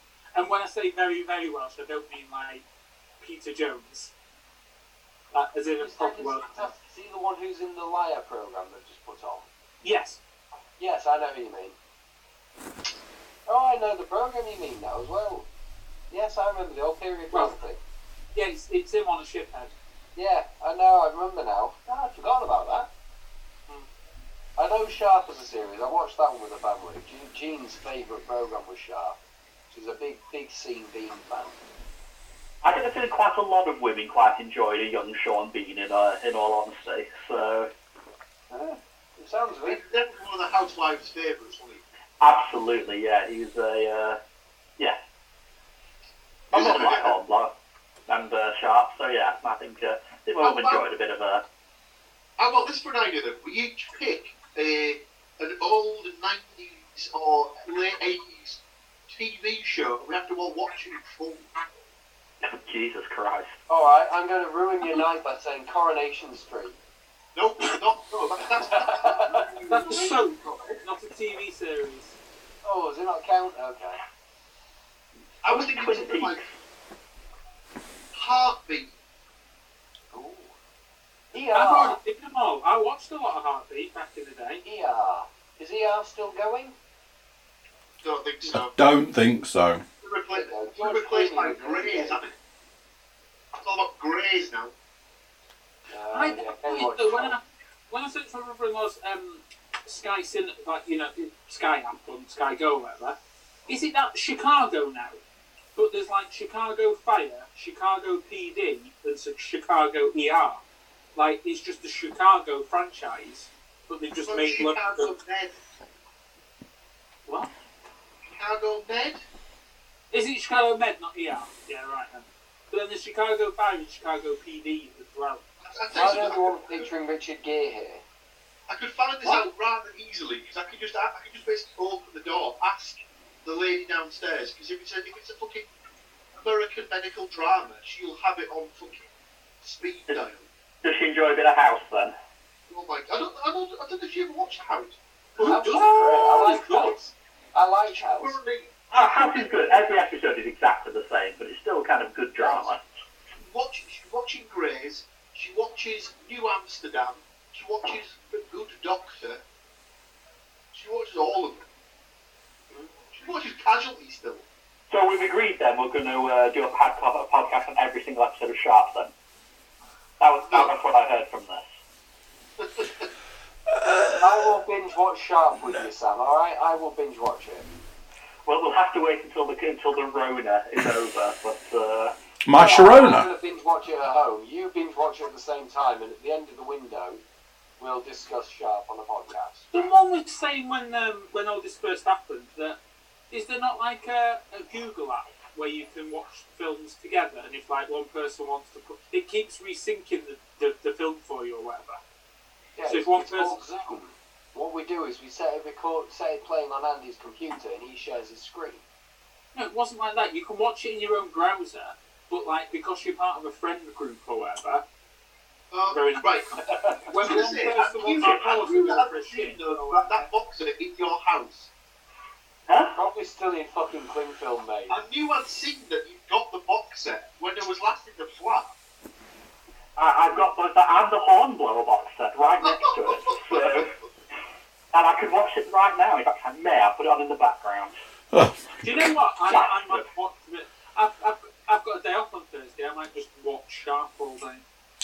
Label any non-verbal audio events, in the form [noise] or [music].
And when I say very, very Welsh, I don't mean like Peter Jones. Like, as in a Is that- proper is Welsh. that- is he the one who's in the liar program that just put on? Yes. Yes, I know who you mean. Oh, I know the program you mean now as well. Yes, I remember the old period Well- drama thing. Yeah, it's, it's him on a ship head. Yeah, I know, I remember now. Oh, I'd forgotten about that. Hmm. I know Sharp as a series. I watched that one with the family. Je- Jean's favourite program was Sharp. She's a big, big scene bean fan. I think there's been quite a lot of women quite enjoyed a young Sean Bean, in, uh, in all honesty. So, Eh, it sounds He's weird. definitely one of the housewives' favourites, wasn't he? absolutely, yeah, he's a, uh, yeah. I'm not like Hornblower and uh, Sharp, so yeah, I think, uh, I think we've all enjoyed a bit of a... [laughs] How about this for an idea then? We each pick a, an old 90s or late 80s TV show. We have to all watch it in full. Jesus Christ. Alright, I'm going to ruin your night by saying Coronation Street. [laughs] No, no, no. that- That's, That's a soap, not a TV series. Oh, does it not count? Okay. I was thinking Twin something like Peaks. Heartbeat. Ooh. I've ER. already seen them all. I watched a lot of Heartbeat back in the day. ER. Is ER still going? Don't think Um, so. Don't think so. It's replaced, replaced by Greys, haven't it? It's all about Greys now. No, I, Uh, yeah, wait, everyone's though, when, gone. I, when I searched for Rubber and Laws, um, Sky Cin, like, you know, Sky Amp on Sky Go, or whatever, is it that Chicago now? But there's like Chicago Fire, Chicago PD, and so Chicago ER. Like, it's just the Chicago franchise, but they've just Well, made one. Chicago Med. What? Chicago Med? Is it Chicago Med, not ER? Yeah, right then. But then the Chicago Fire and Chicago PD as well. I, I, tell you Why is something, everyone featuring Richard Gere here? I could find this What? out rather easily because I could just I, I could just basically open the door, ask the lady downstairs because if it's a if it's a fucking American medical drama, she'll have it on fucking speed dial. Does she enjoy a bit of house, then? Oh my! I don't I don't I don't know if you ever watched House. I'm just great. I Oh, like house. I like house. Currently, Oh, House is good. Every episode is exactly the same, but it's still kind of good drama. watch, she's watching Grays, she watches New Amsterdam, she watches The Good Doctor, she watches all of them. She watches Casualty still. So we've agreed then we're going to uh, do a, pod- a podcast on every single episode of Sharp then. That was, that was what I heard from this. I will binge watch Sharp with you, Sam. All right, I will binge watch it. Well, we'll have to wait until the until the Rona is over, [laughs] but uh, My I'm Ah, Sharona. gonna binge watch it at home. You binge watch it at the same time, and at the end of the window, we'll discuss Sharp on the podcast. The one was saying when um, when all this first happened that is there not like a, a Google app where you can watch films together and if like one person wants to put it keeps resyncing the, the, the film for you or whatever. Yeah, So if it's, one it's called person- Zoom. What we do is we set it record, set it playing on Andy's computer, and he shares his screen. No, it wasn't like that. You can watch it in your own browser, but like because you're part of a friend group or whatever, Uh, Very nice. right. when I was one gonna say, person have you, wants to have pause you and ever go for a seen shit those- or that, whatever. that boxer in your house? huh? Probably still in fucking cling film, mate. I knew I'd seen that you got the boxer when it was last in the flat. I, I've got both that and the hornblower box set right next to it, so, and I could watch it right now. In fact, I may. I'll put it on in the background. Oh, Do you know what? I, I might watch it. I've, I've, I've got a day off on Thursday. I might just watch Sharp all day.